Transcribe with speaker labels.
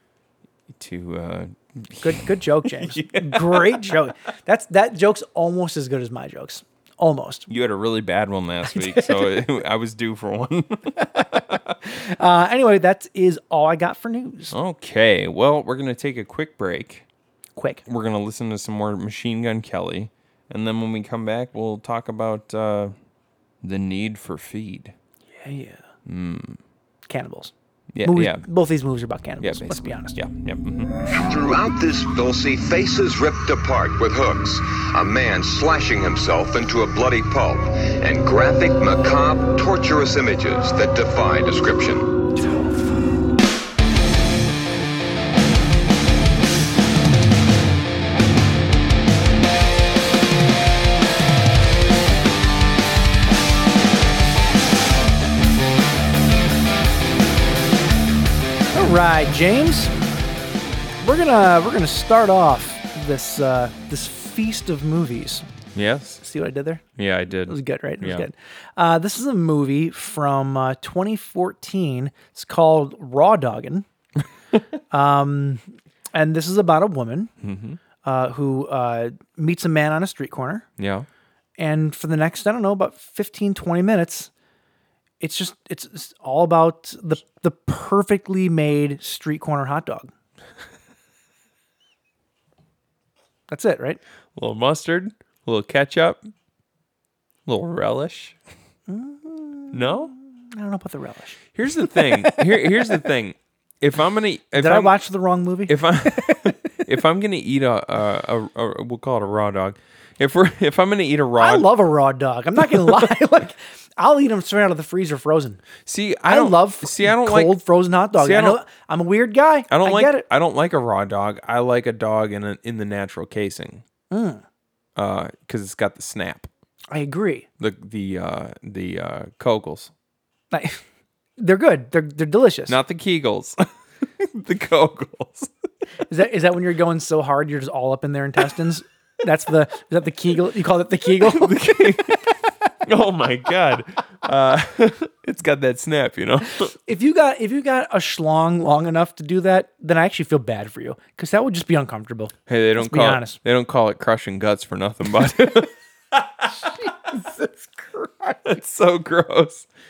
Speaker 1: to uh
Speaker 2: Good good joke, James. Great joke. That's that joke's almost as good as my jokes. Almost.
Speaker 1: you had a really bad one last week, so I was due for one.
Speaker 2: Uh, anyway, that is all I got for news.
Speaker 1: Okay. Well, we're going to take a quick break.
Speaker 2: Quick.
Speaker 1: We're going to listen to some more Machine Gun Kelly. And then when we come back, we'll talk about uh, the need for feed.
Speaker 2: Yeah. yeah. Cannibals.
Speaker 1: Yeah.
Speaker 2: Movies-
Speaker 1: yeah.
Speaker 2: Both these movies are about
Speaker 1: Yeah.
Speaker 2: cannibals. let's be
Speaker 1: basically.
Speaker 2: honest.
Speaker 1: Yeah. Yeah. mhm.
Speaker 3: Throughout this, they'll see faces ripped apart with hooks, a man slashing himself into a bloody pulp, and graphic, macabre, torturous images that defy description.
Speaker 2: All right, James. We're gonna we're gonna start off this uh, this feast of movies.
Speaker 1: Yes.
Speaker 2: See what I did there?
Speaker 1: Yeah, I did.
Speaker 2: It was good, right? It was
Speaker 1: Yeah.
Speaker 2: good. Uh, this is a movie from uh, 2014. It's called Raw Doggin. um, And this is about a woman uh, who uh, meets a man on a street corner.
Speaker 1: Yeah.
Speaker 2: and for the next i don't know about 15 20 minutes it's just it's, it's all about the the perfectly made street corner hot dog that's it right
Speaker 1: A little mustard, a little ketchup, a little relish.
Speaker 2: Mm.
Speaker 1: No?
Speaker 2: i don't know about the relish
Speaker 1: Here's the thing. Here, here's the thing. If I'm gonna, if
Speaker 2: did i
Speaker 1: I'm,
Speaker 2: watch the wrong movie
Speaker 1: if I'm, if I'm gonna eat a, a, a, a, we'll call it a raw dog. If we're, if I'm gonna eat a raw,
Speaker 2: i love a raw dog i'm not gonna lie like i'll eat them straight out of the freezer frozen
Speaker 1: see, I,
Speaker 2: i,
Speaker 1: don't
Speaker 2: love
Speaker 1: see, I don't
Speaker 2: cold
Speaker 1: like,
Speaker 2: frozen hot dogs
Speaker 1: see, I
Speaker 2: I know,
Speaker 1: don't-
Speaker 2: i'm a weird guy
Speaker 1: I don't like,
Speaker 2: get it
Speaker 1: I don't like a raw dog. I like a dog in a, in the natural casing,
Speaker 2: Mm.
Speaker 1: Uh, because it's got the snap,
Speaker 2: i agree
Speaker 1: the the uh, the uh, kogels,
Speaker 2: I- they're good they're, they're delicious
Speaker 1: not the kegels, the kogels.
Speaker 2: Is that is that when you're going so hard you're just all up in their intestines? That's the is that the Kegel? You call it the Kegel?
Speaker 1: oh my god uh, it's got that snap you know
Speaker 2: if you got if you got a schlong long enough to do that, then I actually feel bad for you because that would just be uncomfortable.
Speaker 1: hey they don't
Speaker 2: be
Speaker 1: call it,
Speaker 2: honest.
Speaker 1: they don't call it crushing guts for nothing but it's so gross